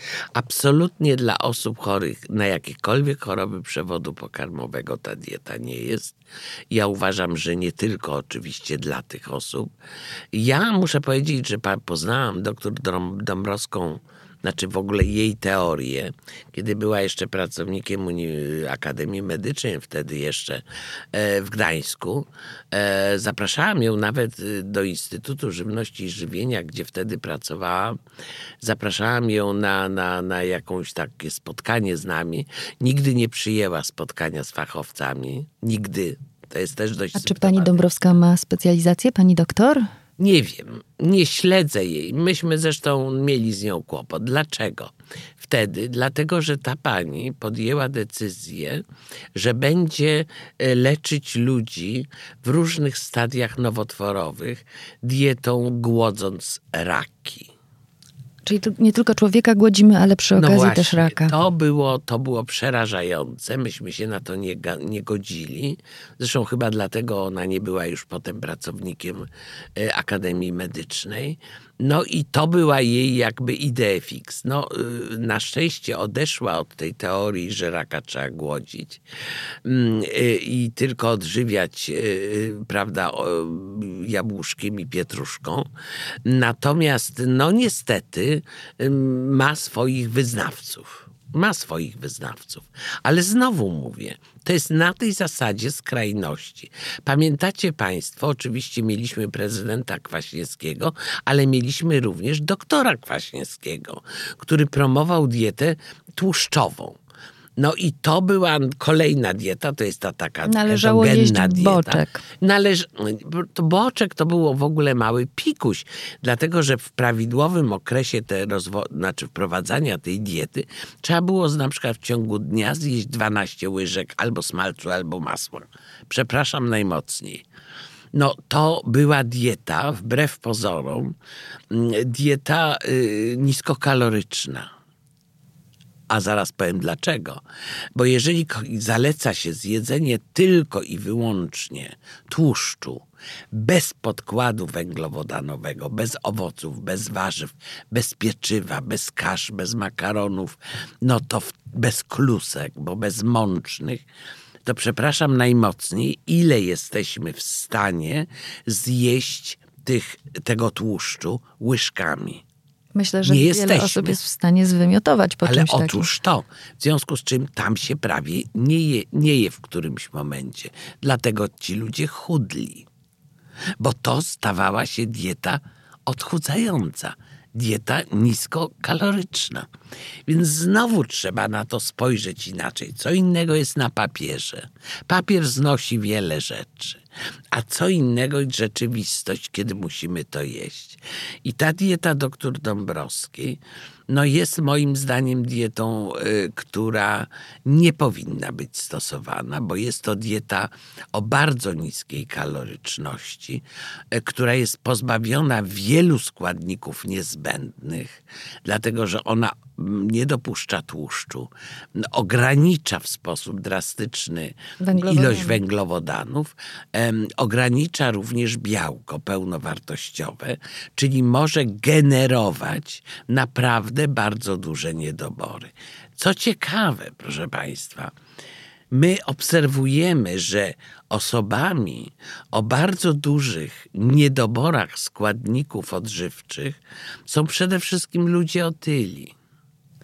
Absolutnie dla osób chorych na jakiekolwiek choroby przewodu pokarmowego ta dieta nie jest. Ja uważam, że nie tylko oczywiście dla tych osób. Ja muszę powiedzieć, że poznałam doktor Dąbrowską znaczy w ogóle jej teorie, kiedy była jeszcze pracownikiem Akademii Medycznej, wtedy jeszcze e, w Gdańsku. E, zapraszałam ją nawet y, do Instytutu Żywności i Żywienia, gdzie wtedy pracowałam. Zapraszałam ją na, na, na jakąś takie spotkanie z nami. Nigdy nie przyjęła spotkania z fachowcami. Nigdy. To jest też dość A czy pani Dąbrowska ma specjalizację, pani doktor? Nie wiem, nie śledzę jej. Myśmy zresztą mieli z nią kłopot. Dlaczego? Wtedy, dlatego, że ta pani podjęła decyzję, że będzie e, leczyć ludzi w różnych stadiach nowotworowych dietą głodząc raki. Czyli nie tylko człowieka głodzimy, ale przy okazji no właśnie, też raka. To było, to było przerażające. Myśmy się na to nie, nie godzili. Zresztą chyba dlatego ona nie była już potem pracownikiem e, Akademii Medycznej. No i to była jej jakby idea fix. No, y, na szczęście odeszła od tej teorii, że raka trzeba głodzić mm, y, i tylko odżywiać, y, prawda, jabłuszkiem i pietruszką. Natomiast, no niestety, ma swoich wyznawców ma swoich wyznawców. Ale znowu mówię, to jest na tej zasadzie skrajności. Pamiętacie Państwo, oczywiście mieliśmy prezydenta Kwaśniewskiego, ale mieliśmy również doktora Kwaśniewskiego, który promował dietę tłuszczową. No i to była kolejna dieta, to jest ta taka Należało jeść dieta. boczek. Należ... To boczek to było w ogóle mały pikuś, dlatego że w prawidłowym okresie te rozwo... znaczy wprowadzania tej diety trzeba było na przykład w ciągu dnia zjeść 12 łyżek albo smalcu, albo masła. Przepraszam najmocniej. No to była dieta, wbrew pozorom, mm, dieta yy, niskokaloryczna a zaraz powiem dlaczego. Bo jeżeli zaleca się zjedzenie tylko i wyłącznie tłuszczu, bez podkładu węglowodanowego, bez owoców, bez warzyw, bez pieczywa, bez kasz, bez makaronów, no to bez klusek, bo bez mącznych, to przepraszam najmocniej, ile jesteśmy w stanie zjeść tych, tego tłuszczu łyżkami. Myślę, że Nie wiele jesteśmy. osób jest w stanie zwymiotować po Ale czymś takim. otóż to, w związku z czym tam się prawie nie je, nie je w którymś momencie. Dlatego ci ludzie chudli. Bo to stawała się dieta odchudzająca, dieta niskokaloryczna. Więc znowu trzeba na to spojrzeć inaczej. Co innego jest na papierze. Papier znosi wiele rzeczy. A co innego jest rzeczywistość, kiedy musimy to jeść. I ta dieta doktor Dąbrowskiej no jest moim zdaniem dietą, y, która nie powinna być stosowana, bo jest to dieta o bardzo niskiej kaloryczności, y, która jest pozbawiona wielu składników niezbędnych, dlatego że ona mm, nie dopuszcza tłuszczu, n- ogranicza w sposób drastyczny ilość węglowodanów, em, ogranicza również białko pełnowartościowe, czyli może generować naprawdę bardzo duże niedobory. Co ciekawe, proszę Państwa, my obserwujemy, że osobami o bardzo dużych niedoborach składników odżywczych są przede wszystkim ludzie otyli